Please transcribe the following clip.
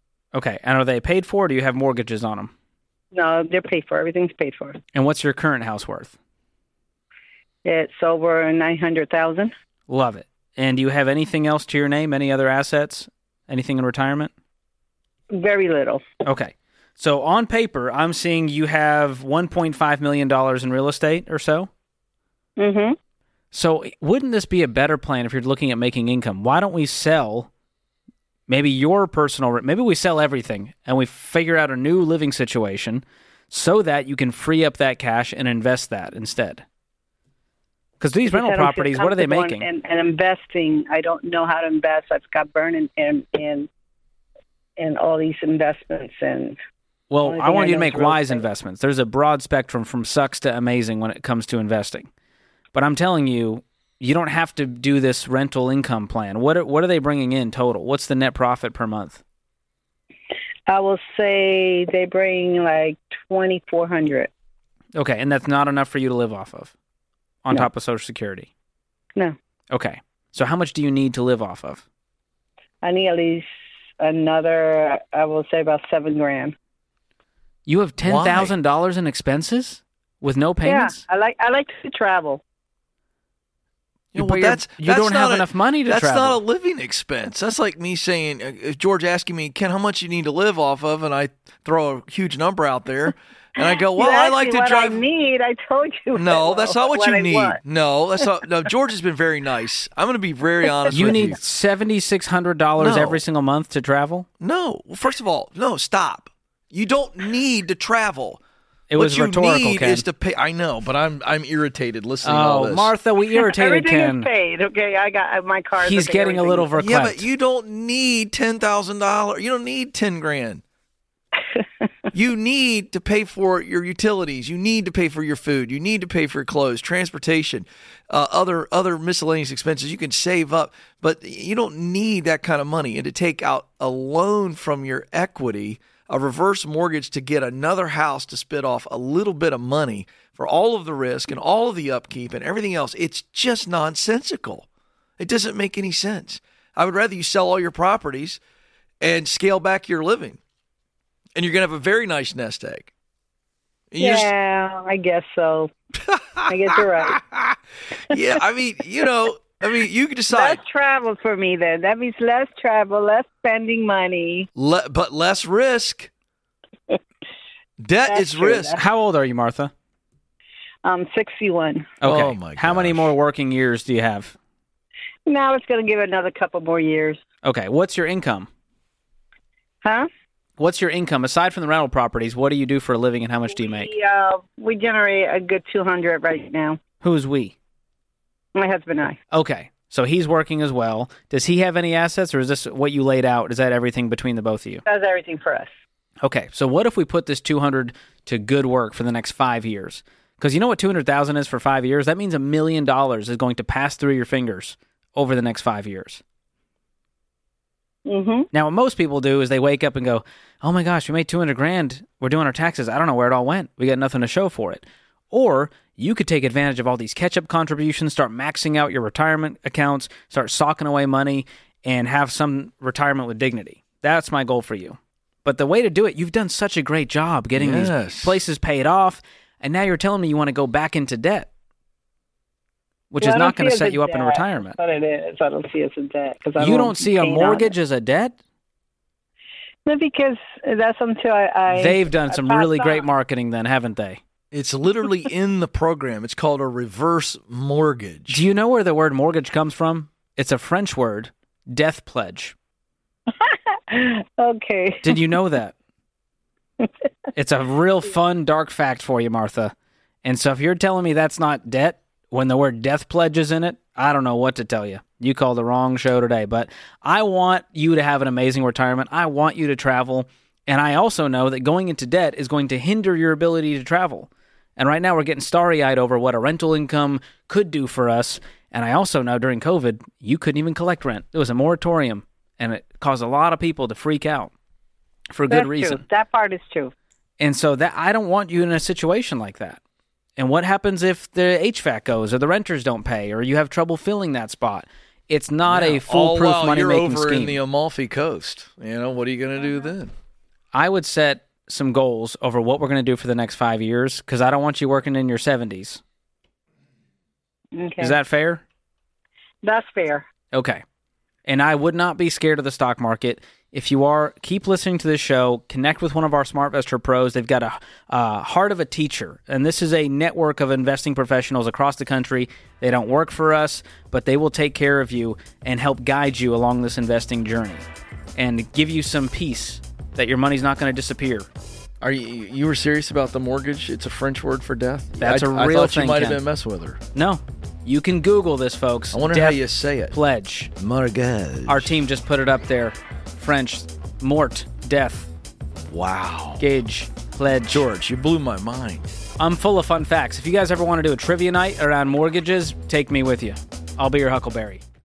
Okay. And are they paid for? Or do you have mortgages on them? No, they're paid for. Everything's paid for. And what's your current house worth? It's over nine hundred thousand. Love it. And do you have anything else to your name? Any other assets? Anything in retirement? Very little. Okay. So on paper, I'm seeing you have 1.5 million dollars in real estate or so. hmm So, wouldn't this be a better plan if you're looking at making income? Why don't we sell maybe your personal, maybe we sell everything and we figure out a new living situation so that you can free up that cash and invest that instead? Because these rental properties, what are they making? And, and investing. I don't know how to invest. I've got burning in in in all these investments and Well, Only I thing want I you to know make is real wise estate. investments. There's a broad spectrum from sucks to amazing when it comes to investing. But I'm telling you, you don't have to do this rental income plan. What are, what are they bringing in total? What's the net profit per month? I will say they bring like twenty four hundred. Okay, and that's not enough for you to live off of on No. top of Social Security. No, Okay. So how much do you need to live off of? I need at least another. I will say about seven grand. You have $10,000 in expenses with no payments? Yeah, I like I like to travel. Yeah, well, that's, you that's don't have a- enough money to That's travel. not a living expense. That's like me saying, uh, if George asking me, Ken, how much you need to live off of, and I throw a huge number out there, and I go, You well, I asked like me to what drive. I need. I told you. No, that's not what you I need. want. No, that's not. No, George has been very nice. I'm going to be very honest. You with need you. seventy six hundred dollars No. every single month to travel. no. Well, first of all, no. Stop. You don't need to travel. It what was you rhetorical, need Ken. is to pay. I know, but I'm I'm irritated listening to all oh, this. Martha, we irritated Everything Ken. is paid. Okay, I got my car. He's getting a little verklempt. Yeah, but you don't need ten thousand dollars. You don't need ten grand. you need to pay for your utilities. You need to pay for your food. You need to pay for your clothes, transportation, uh, other other miscellaneous expenses. You can save up, but you don't need that kind of money. And to take out a loan from your equity, a reverse mortgage to get another house to spit off a little bit of money for all of the risk and all of the upkeep and everything else, it's just nonsensical. It doesn't make any sense. I would rather you sell all your properties and scale back your living. And you're going to have a very nice nest egg. And you just- Yeah, I guess so. I guess you're right. yeah, I mean, you know, I mean, you can Less decide, travel for me then. That means less travel, less spending money. Le- but less risk. Debt That's is true, risk. How old are you, Martha? Um, sixty-one. Okay. Oh, my How many gosh. more working years do you have? Now it's going to give it another couple more years, Okay. What's your income? huh? What's your income aside from the rental properties? What do you do for a living, and how much do you make? We, uh, we generate a good two hundred right now. Who's we? My husband and I. Okay. So he's working as well. Does he have any assets, or is this what you laid out? Is that everything between the both of you? Does everything for us. Okay. So what if we put this two hundred to good work for the next five years? Because you know what two hundred thousand is for five years. That means a million dollars is going to pass through your fingers over the next five years. Mm-hmm. Now, what most people do is they wake up and go, "Oh my gosh, we made 200 grand. We're doing our taxes. I don't know where it all went. We got nothing to show for it." Or you could take advantage of all these catch-up contributions, start maxing out your retirement accounts, start socking away money, and have some retirement with dignity. That's my goal for you. But the way to do it, you've done such a great job getting Yes. these places paid off, and now you're telling me you want to go back into debt, which is not going to set you up in retirement. But it is. I don't see it as a debt because I You don't see a pay on it. mortgage as a debt? No, because that's until I. I They've done I some popped really great off. marketing, then, haven't they? It's literally in the program. It's called a reverse mortgage. Do you know where the word mortgage comes from? It's a French word, death pledge. okay. Did you know that? it's a real fun, dark fact for you, Martha. And so, if you're telling me that's not debt when the word death pledge is in it, I don't know what to tell you. You called the wrong show today, but I want you to have an amazing retirement. I want you to travel. And I also know that going into debt is going to hinder your ability to travel. And right now, we're getting starry eyed over what a rental income could do for us. And I also know during COVID, you couldn't even collect rent. There was a moratorium, and it caused a lot of people to freak out for good That's reason. True. That part is true. And so that I don't want you in a situation like that. And what happens if the HVAC goes or the renters don't pay or you have trouble filling that spot? It's not a All foolproof while money Oh, you're making over scheme. in the Amalfi Coast. You know, what are you going to Uh-huh. do then? I would set some goals over what we're going to do for the next five years because I don't want you working in your 70s. Okay. Is that fair? that's fair? Okay. And I would not be scared of the stock market. If you are, keep listening to this show. Connect with one of our SmartVestor pros. They've got a uh, heart of a teacher, and this is a network of investing professionals across the country. They don't work for us, but they will take care of you and help guide you along this investing journey, and give you some peace that your money's not going to disappear. Are you you were serious about the mortgage? It's a French word for death. That's a a real I thought thing, you might have Ken. been messing with her. No, you can Google this, folks. I wonder how Death you say it. pledge. Mortgage. Our team just put it up there. French, mort, death, wow. gauge, pledge. George, you blew my mind. I'm full of fun facts. If you guys ever want to do a trivia night around mortgages, take me with you. I'll be your Huckleberry.